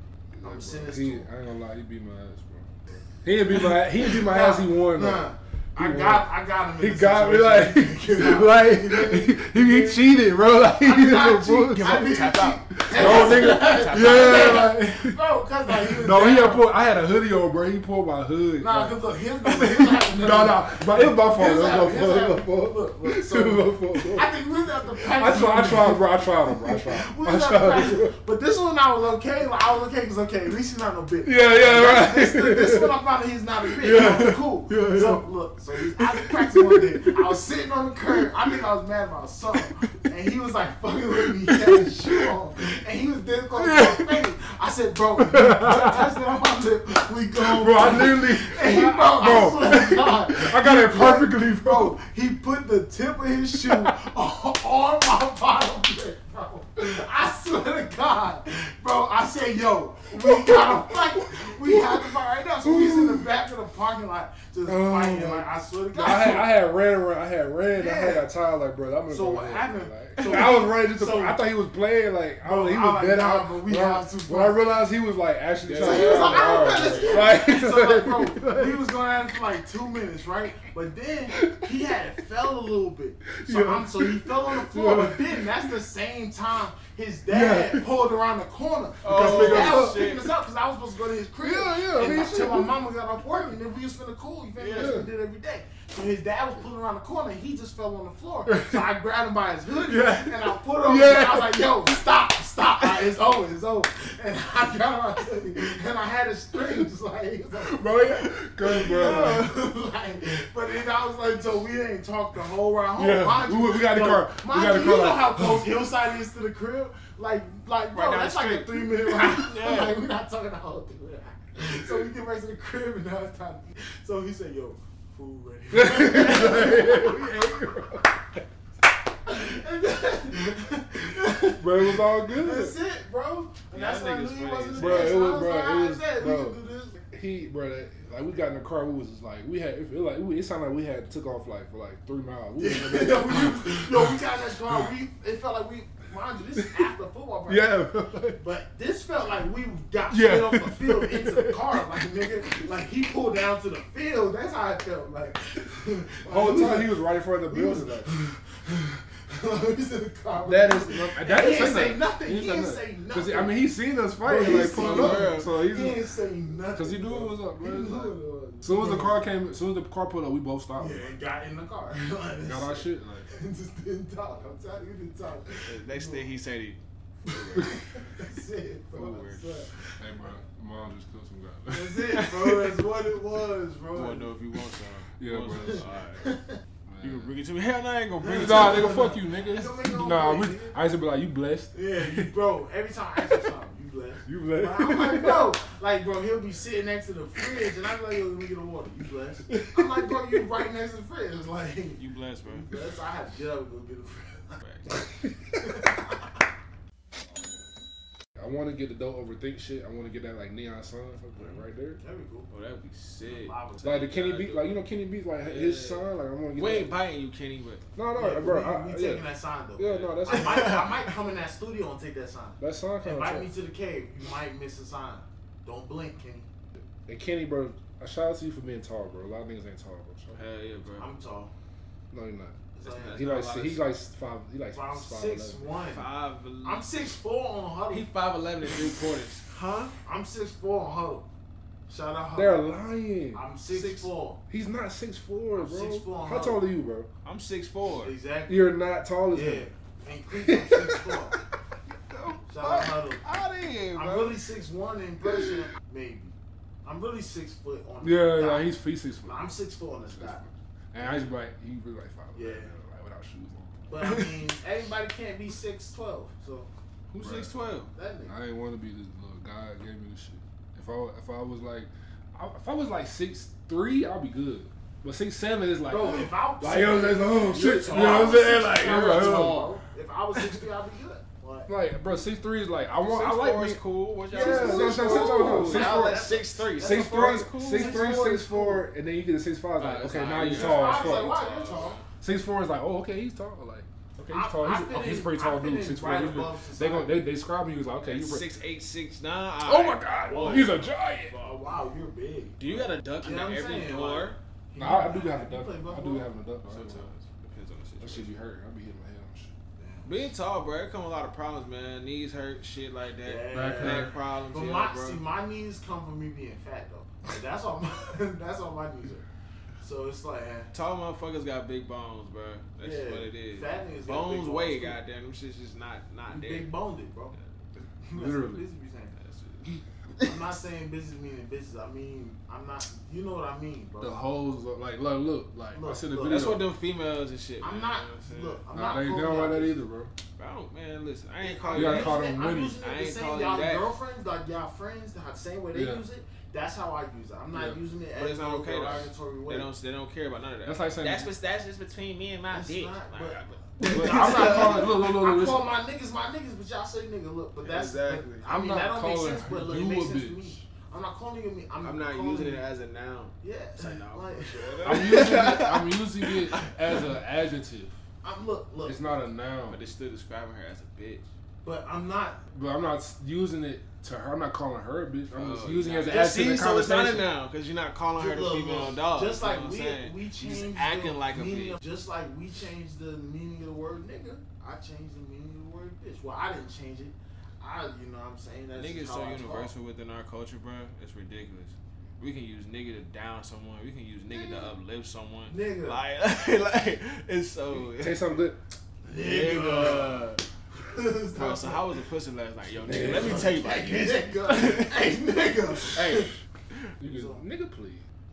I'm sending this He- to him. I ain't gonna lie, he beat my ass, bro. He'd be my he'd be my ass. He won though. Nah, He I won. got I got him. In He this got me like, situation. like he, he cheated, bro. Like, I did not bull- cheat. no I did Tap not out. cheat. Oh, nigga, yeah, like, Bro, cause like he was no, he had down. pulled. I had a hoodie on, bro. He pulled my hood. Nah, like. cause look, his his- no, no, but it was my fault. It was His my fault. It happened, his was my happened. fault. Look, It look, was so- my fault. I think we was at the I practice. tried, I tried, bro. I tried him, bro. I tried. We I was at the tried. practice. But this one I was okay. Like, I was okay because okay, at least he's not no bitch. Yeah, yeah, right. This, this, this one I found out he's not a bitch. Yeah. I'm cool. Yeah, yeah. So look, so we, I was practicing one day. I was sitting on the curb. I think I was mad about something, and he was like fucking with me. He had his shoe on, and he was this close to my face. I said, bro, you touch that on my lip. We gone, Bro, I literally, And he, bro, Bro. I swear to God, I got it perfectly, bro. Bro, he put the tip of his shoe on, on my bottom lip, bro. I swear to God, bro. I said, yo, we gotta fight. We have to fight right now. So he's in the back of the parking lot just Oh, fighting. my- Like, I swear to I had, I God. had ran around. I had ran. I had Yeah. got tired. Like, bro, I'm gonna So go what ahead, happened- Like, so- I was running just. To, so- I thought he was playing. Like, I Bro, was, he I was like, dead nah, out. bro, we when, I, have to when I fight. realized he was like actually Yeah. trying so he was to like, I help don't me out, let bro. this. So like, bro, we was going at it for like two minutes, right? But then he had fell a little bit. So Yeah. I'm so he fell on the floor. Yeah. But then that's the same time his dad Yeah. pulled around the corner. Because Oh, my dad was shit. picking us up because I was supposed to go to his crib. Yeah, yeah, I And mean, shit. until my mama got off work and then we was finna cool. You feel me? That's Yeah. what we did every day. So his dad was pulling around the corner and he just fell on the floor. So I grabbed him by his hoodie Yeah. and I put him Yeah. and I was like, yo, stop, stop. Like, it's over, it's over. And I got my hoodie and I had his strings. Like, he was like, bro, yeah, cause bro, like, like, but then I was like, so we ain't talked the whole ride home. Yeah, Mind you- we- we got the yo, car. We Mind got the you, car, you know like- how close Hillside is to the crib? Like, like, bro, Right down that's the like a street. three minute ride. Yeah. like, we're not talking the whole thing. So we get back to the crib and now it's time. to- So he said, yo, food ready. and then, bro, it was all good. that's it, bro. And Yeah, that's what that I knew nigga's he wasn't. crazy. Bro, it so I was- bro, like, it all right, was- bet, we bro. can do this. he, bro, that, like we got in the car, we was just like, we had, it, feel like, we, it sounded like we had took off like for like three miles. We yo, was we, in yo, we that- got in that car. We it felt like we mind you, this is after football practice. yeah, But this felt like we got Yeah. straight off the field into the car, like nigga, like he pulled down to the field. That's how it felt like. whole time he was right in front of the building. Like, Like, he's in the car. that is, And that he is didn't say nothing. He said didn't say Cause nothing. he- I mean, he seen us Bro, fighting, he like seen pulling it. up. So he he's didn't say nothing. Cause he knew what was up, He bro. knew It's like- it was. As soon as the car came, as soon as the car pulled up, we both stopped. Yeah, and got in the car. Got our shit. Like, Just didn't talk. I'm telling you, didn't talk. Next thing he said, he. That's it, bro. Forward. I swear. hey, bro, mom just killed some guy. That's it, bro. That's what it was, I want to bro. know if you want some. Yeah, Want bro. some? All right. You can bring it to me. Hell no, I ain't gonna bring it to Nah, you. nigga, fuck you, Don't make no nigga. Nah, we, noise, nigga. I used to be like, you blessed. yeah, you, bro. Every time I ask him something, you blessed. You But blessed. I'm like, bro, like, bro, he'll be sitting next to the fridge, and I'm like, yo, let me get a water. You blessed. I'm like, bro, you right next to the fridge. It's like, you You blessed, bro. blessed. I had to get up and go get a fridge. I want to get the dope overthink shit. I want to get that like neon sign fuck with Mm-hmm. it right there. That'd be cool. Oh, that'd be sick. Lava tank. Like the Kenny Beat, like you know Kenny Beat, like his Yeah. sign. Like I want to get. We ain't that. biting you, Kenny, but no, no, Yeah, bro. we, I, we yeah. taking that sign though. yeah, no, that's I might, I might come in that studio and take that sign. that sign kind Invite me of. to the cave. You might miss a sign. Don't blink, Kenny. And Kenny, bro, I shout out to you for being tall, bro. A lot of niggas ain't tall, bro. Shout out. hell yeah, bro. I'm tall. No, you're not. It's like- That's He not like a lot si- of- he like five. He like Bro, I'm five six eleven. one. Five. I'm six four on He huddle. five eleven and three quarters. Huh? I'm six four on huddle. Shout out huddle. They're lying. I'm six, Six- four. He's not six four, I'm bro. 6'4" on How Hub. tall are you, bro? I'm six four. Exactly. You're not tall as yeah. him. And Creek, I'm six four. Shout out Huddle. Out of here, I'm bro. really six one in person, maybe. I'm really six foot on. the Yeah, yeah, dot. he's he's six foot. I'm six foot on the dot. And I just be like he really like five. Yeah. like without shoes on. But I mean, everybody can't be six twelve. So Who's Bruh. six twelve? that nigga. I didn't want to be this little guy that gave me this shit. If I if I was like I, if I was like six three, I'll be good. But six seven is like oh. Bro, if I was like yo, that's oh You're shit. You tall. know what I'm saying? Like, You're yo, yo. tall. If I was six three, I'd be good. But like bro, six three is like I want. I like is me. cool. What y'all Yeah, yeah, that's six, what I'm saying. four. Six, Y'all four. at six three. Six, Six four three, is cool. six three, four six is four, and then you get a six five. Uh, Like, it's okay, not now you easy. tall as I was like, fuck. wow, you're tall. Six four is like, oh, okay, he's tall. Like, okay, he's I- tall. I He's, fit oh, he's in- pretty I tall fit dude. in Six four. right He's above big. they gon' society. they they describe him. He was like, okay, At you. pretty- six eight six nine. Oh my alright. god, Whoa. he's a giant. Oh wow, you're big. Do you got a duck Yeah, under I'm every saying, door? like- No, I, I do have a You duck. play I buffalo? do have a duck. bro. Sometimes depends on the That shit situation. be hurting. I be hitting my head on shit. Being tall, bro, it come a lot of problems, man. Knees hurt, shit like that. Yeah. Back hurt. problems, But yeah, my bro. see, my knees come from me being fat though. Like, that's all. My, that's all my knees are. So it's like, eh, Tall motherfuckers got big bones, bro. That's just Yeah, what it is. fat niggas got bones big way, bones, too. goddamn. Them shit's just not you not there. big boned it, bro. That's what Literally. Busy be saying. That's I'm not saying business meaning business. I mean, I'm not. You know what I mean, bro. The holes look like look look like I Look, seen the look. video. That's what them females and shit. I'm man, not. you know what saying? Look, I'm Nah, not. they they calling don't like y'all that bitches. either, bro. Bro, I don't, man, listen. I ain't calling You gotta that. call them I'm women. using I it the ain't same calling y'all you that. girlfriends, like y'all friends, the same way they Yeah. use it. That's how I use it. I'm not Yeah. using it But as it's a not okay, though. derogatory way. They don't. They don't care about none of that. That's like saying- that's what's- that's just between me and my It's dick. not, Like, but- I- But I'm But not calling. Look, look, look, I look. Listen. call my niggas my niggas, but y'all say nigga. Look, but that's Exactly. I I'm mean, not that don't make calling sense, but look, it you makes a sense to bitch. me. I'm not calling you. a me- I'm, I'm not calling using you- it as a noun. Yeah, like, nah, like, I'm using it. I'm using it as an adjective. I'm look, look, It's not a noun. But they still describing her as a bitch. but I'm not. But I'm not using it to her. I'm not calling her a bitch. I'm just Oh, using it as an yeah, adjective see, in so it's not a conversation. noun because you're not calling her the look, female look, dog. Just you know like what I'm we, saying? we You changed just the acting like a meaning bitch. of- just like we changed the meaning of the word nigga. I changed the meaning of the word bitch. Well, I didn't change it. I, you know, what I'm saying that's Nigga is just so how I talk. universal within our culture, bro. It's ridiculous. We can use nigga to down someone. We can use nigga to uplift someone. Nigga. Like, like it's so. Taste something good. Nigga. Bro, Nigga. so how was the pussy last night? Yo, nigga, let me tell you about Hey, this. nigga. Hey, nigga. Hey. You just, So- nigga, please.